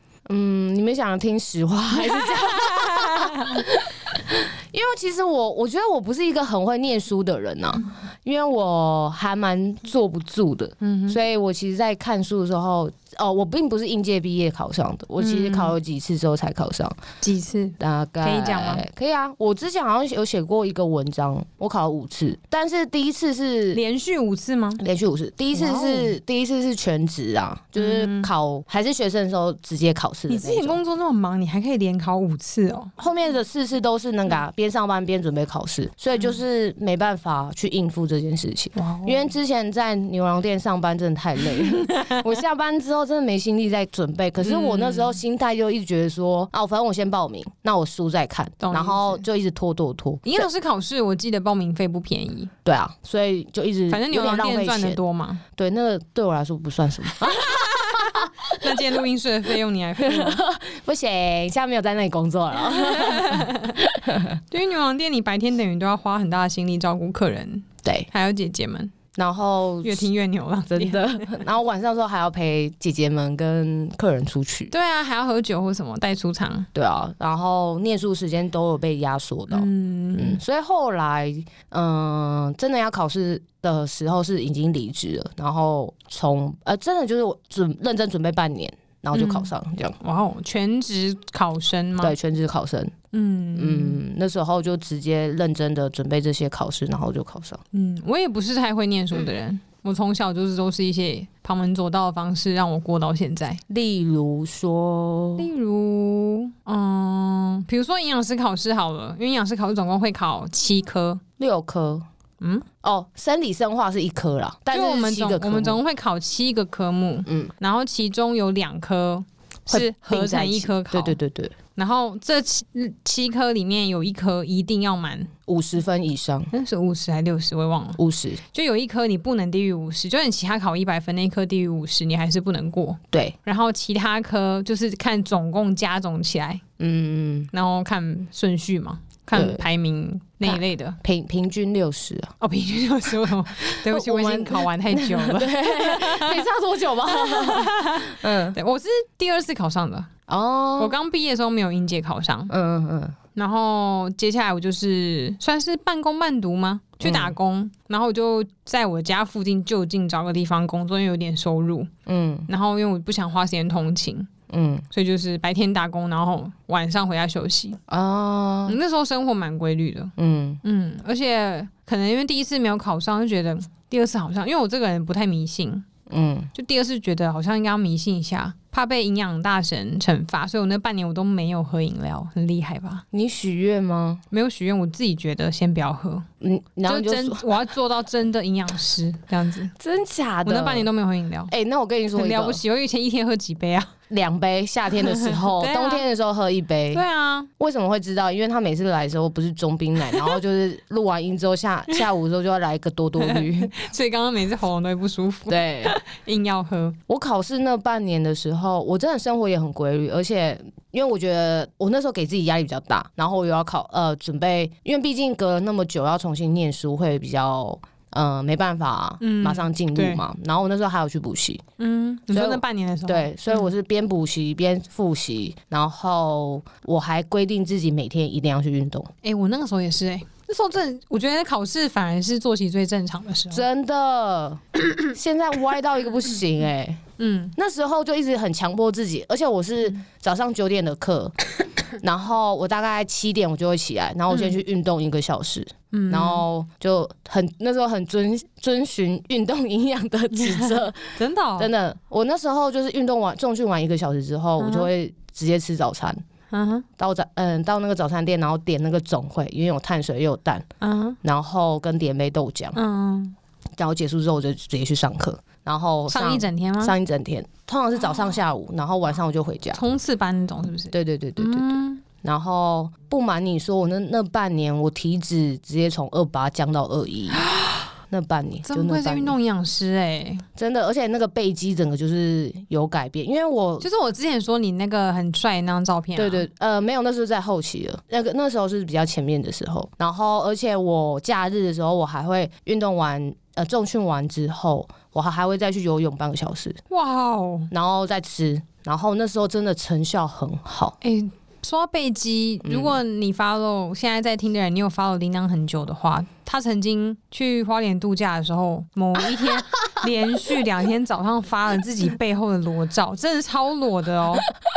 嗯，你们想听实 话还是这样？因为其实我我觉得我不是一个很会念书的人呐、啊因为我还蛮坐不住的，嗯所以我其实，在看书的时候，哦，我并不是应届毕业考上的，我其实考了几次之后才考上，几次？大概可以讲吗？可以啊，我之前好像有写过一个文章，我考了五次，但是第一次是连续五次吗？连续五次，第一次哇是、哦嗯第一次是全职啊，就是考、还是学生的时候直接考试的你那之前种。工作那么忙，你还可以连考五次哦。后面的四次都是那个嗯啊边、上班边准备考试，所以就是没办法去应付这件事情。哇哦，因为之前在牛郎店上班真的太累 了，我下班之后真的没心力在准备。可是我那嗯时候心态就一直觉得说，啊，反正我先报名，那我书再看，懂意思然后就一直拖拖拖。营养老师考试，我记得报名费不便宜，对啊，所以就一直反正牛有点浪郎店费赚的钱。多嘛。对，那个对我来说不算 什么，那间录音室的费用你 来付吗？不行，现在没有在那里工作 了。对于牛郎店，你白天等于都要花很大的心力照顾客人，对，还有姐姐们，然 后越听越牛郎真店。 的，然后晚上的时候还要陪姐姐们跟客人出去。对啊，还要喝酒或什么带出场。对啊，然后念书时间都有被压缩到。嗯，嗯，所以后来，嗯、真的要考试的时候是已经离职了，然后从呃，真的就是我准认真准备半年，然后就考上、这样。哇哦，全职考生吗？对，，全职考生，嗯嗯嗯，那时候就直接认真的准备这些考试，然后就考上。嗯，我也不是太会念书的人，我从小就是都是一些旁门左道的方式让我过到现在。例如说，例如，嗯，比如说营养师考试好了，因为营养师考试总共会考七科，六科，嗯，哦，生理生化是一科啦，但就我是们七总个科我们总目共会考七个科目，嗯，然后其中有两科会是合并在成一起科考，对对对对，然后这七嗯七科里面有一科一定要满，五十分以上，那是五十还六十，我也忘了。五十，就有一科你不能低于五十，就你其他考一百分那一科低于五十，你还是不能过。对，然后其他科就是看总共加总起来，嗯，然后看顺序嘛，看对排名那一类的。平平均六十啊。哦，平均六十，我 对不起，我我已们经考完太 久了。没差多久吧？嗯，对，我是第二次考上的， 哦，我刚毕业的时候没有应届考上，嗯嗯然后接下来我就是算是半工半读吗？去打工，然后我就在我家附近就近找个地方工作，因为有点收入。嗯然后因为我不想花时间通勤，嗯所以就是白天打工，然后晚上回家休息。嗯啊，那时候生活蛮规律的，嗯嗯，而且可能因为第一次没有考上，就觉得第二次好像，因为我这个人不太迷信，嗯就第二次觉得好像应该要迷信一下，怕被营养大神惩罚，所以我那半年我都没有喝饮料，很厉害吧？你许愿吗？没有许愿，我自己觉得先不要喝。嗯，然后你就就真说，我要做到真的营养师这样 子。真假我的？那半年都没有喝饮料，哎，那我跟你说很一了不个，起。我以前一天喝几 杯啊？两杯，夏天的时 候，对啊冬天的时候喝一杯对。啊，为什么会知道？因为他每次来的时候不是中冰奶，然后就是录完音之后下下午的时候就要来一个多多 绿。所以刚刚每次喉咙都会不舒服，对，硬要喝。我考试那半年的时候，我真的生活也很规律，而且因为我觉得我那时候给自己压力比较大，然后我又要考呃准备，因为毕竟隔了那么久要重新念书，会比较呃没办法嗯马上进入嘛。然后我那时候还有去补习，嗯，你所以说我那半年的时候，对，所以我是边补习边复习，然后我还规定自己每天一定要去运动，哎、我那个时候也是哎、那时候正，我觉得考试反而是作息最正常的时候。真的，现在歪到一个不行哎、嗯， 那时候就一直很强迫自己，而且我是早上九点的课，然后我大概七点我就会起来，然后我先去运动一个小时，嗯然后就很那时候很遵遵循运动营养的指责，真的 哦真的，我那时候就是运动完重训完一个小时之后，我就会直接吃早餐。嗯哼到早嗯，到那个早餐店，然后点那个总会，因为有碳水又有蛋，嗯哼然后跟点杯豆浆，嗯，然后结束之后我就直接去上课，然后上一整天吗？上一整天，通常是早上下哦午，然后晚上我就回家。冲刺班那种是不是？对对对对对。哦嗯，然后不瞒你说，我那那半年我体脂直接从二八降到二 一，那半年就真那不愧是半运年，动营养师哎，真的，而且那个背肌整个就是有改变，因为我就是我之前说你那个很帅的那张照片啊，对对，呃，没有，那时候在后期了，那个那时候是比较前面的时候。然后，而且我假日的时候，我还会运动完，呃，重训完之后，我还还会再去游泳半个小时，哇哦，然后再吃。然后那时候真的成效很好，哎、说到贝基，如果嗯你 follow、现在在听的人，你有 follow 叮当很久的话，他曾经去花莲度假的时候，某 一天连续两天早上发了自己背后的裸照，真的超裸的哦，